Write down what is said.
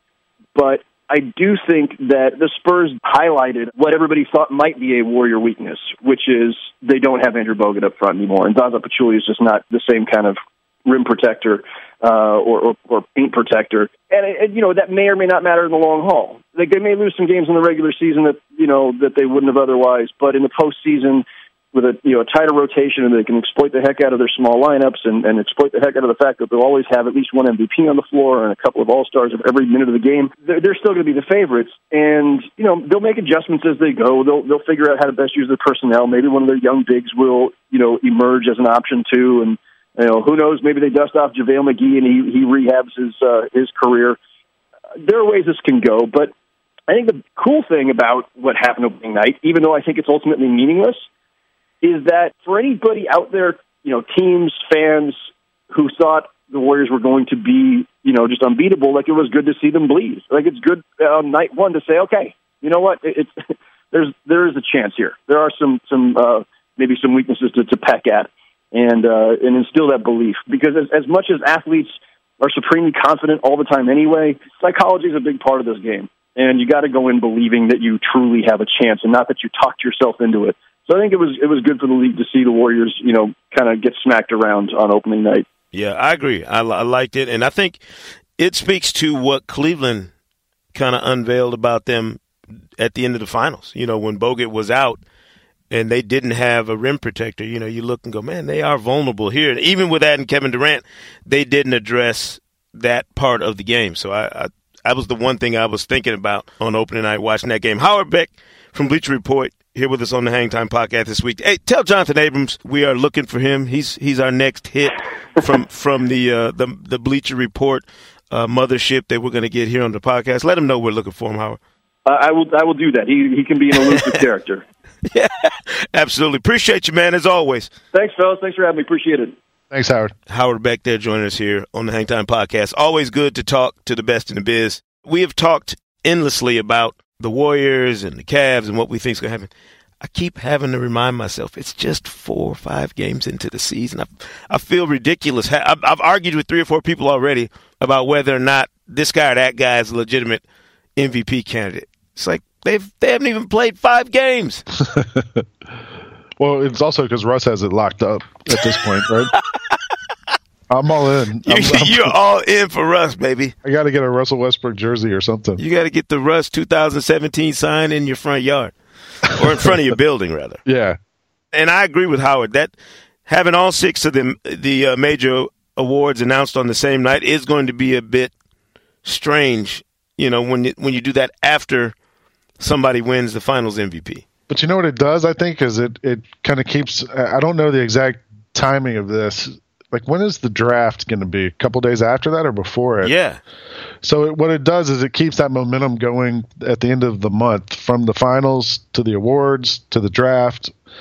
but I do think that the Spurs highlighted what everybody thought might be a Warrior weakness, which is they don't have Andrew Bogut up front anymore, and Zaza Pachulia is just not the same kind of rim protector uh, or, or, or paint protector. And, and you know that may or may not matter in the long haul. Like they may lose some games in the regular season that you know that they wouldn't have otherwise, but in the postseason with a you know a tighter rotation and they can exploit the heck out of their small lineups and, and exploit the heck out of the fact that they'll always have at least one MVP on the floor and a couple of all stars of every minute of the game. They're, they're still going to be the favorites, and you know they'll make adjustments as they go. They'll they'll figure out how to best use their personnel. Maybe one of their young bigs will you know emerge as an option too, and you know who knows? Maybe they dust off JaVale McGee and he he rehabs his uh, his career. There are ways this can go, but I think the cool thing about what happened opening night, even though I think it's ultimately meaningless, is that for anybody out there, you know, teams, fans who thought the Warriors were going to be, you know, just unbeatable, like it was good to see them bleed. Like it's good on night one to say, okay, you know what, it's there's there is a chance here. There are some some uh, maybe some weaknesses to, to peck at, and uh, and instill that belief because as, as much as athletes are supremely confident all the time anyway, psychology is a big part of this game. And you got to go in believing that you truly have a chance, and not that you talked yourself into it. So I think it was it was good for the league to see the Warriors, you know, kind of get smacked around on opening night. Yeah, I agree. I, I liked it, and I think it speaks to what Cleveland kind of unveiled about them at the end of the finals. You know, when Bogut was out and they didn't have a rim protector, you know, you look and go, man, they are vulnerable here. And even with adding Kevin Durant, they didn't address that part of the game. So I, I, that was the one thing I was thinking about on opening night watching that game. Howard Beck from Bleacher Report here with us on the Hang Time podcast this week. Hey, tell Jonathan Abrams we are looking for him. He's he's our next hit from from the uh, the the Bleacher Report uh, mothership that we're going to get here on the podcast. Let him know we're looking for him, Howard. Uh, I will I will do that. He he can be an elusive character. Yeah, absolutely. Appreciate you, man. As always. Thanks, fellas. Thanks for having me. Appreciate it. Thanks, Howard. Howard Beck there joining us here on the Hangtime podcast. Always good to talk to the best in the biz. We have talked endlessly about the Warriors and the Cavs and what we think is going to happen. I keep having to remind myself it's just four or five games into the season. I, I feel ridiculous. I've, I've argued with three or four people already about whether or not this guy or that guy is a legitimate MVP candidate. It's like they've they haven't even played five games. well, it's also because Russ has it locked up at this point, right? I'm all in. You're, I'm, you're all in for Russ, baby. I got to get a Russell Westbrook jersey or something. You got to get the Russ 2017 sign in your front yard, or in front of your building, rather. Yeah. And I agree with Howard that having all six of the the uh, major awards announced on the same night is going to be a bit strange. You know, when you, when you do that after somebody wins the Finals MVP. But you know what it does? I think is it it kind of keeps. I don't know the exact timing of this like when is the draft going to be? A couple days after that or before it? Yeah. So it, what it does is it keeps that momentum going at the end of the month from the finals to the awards to the draft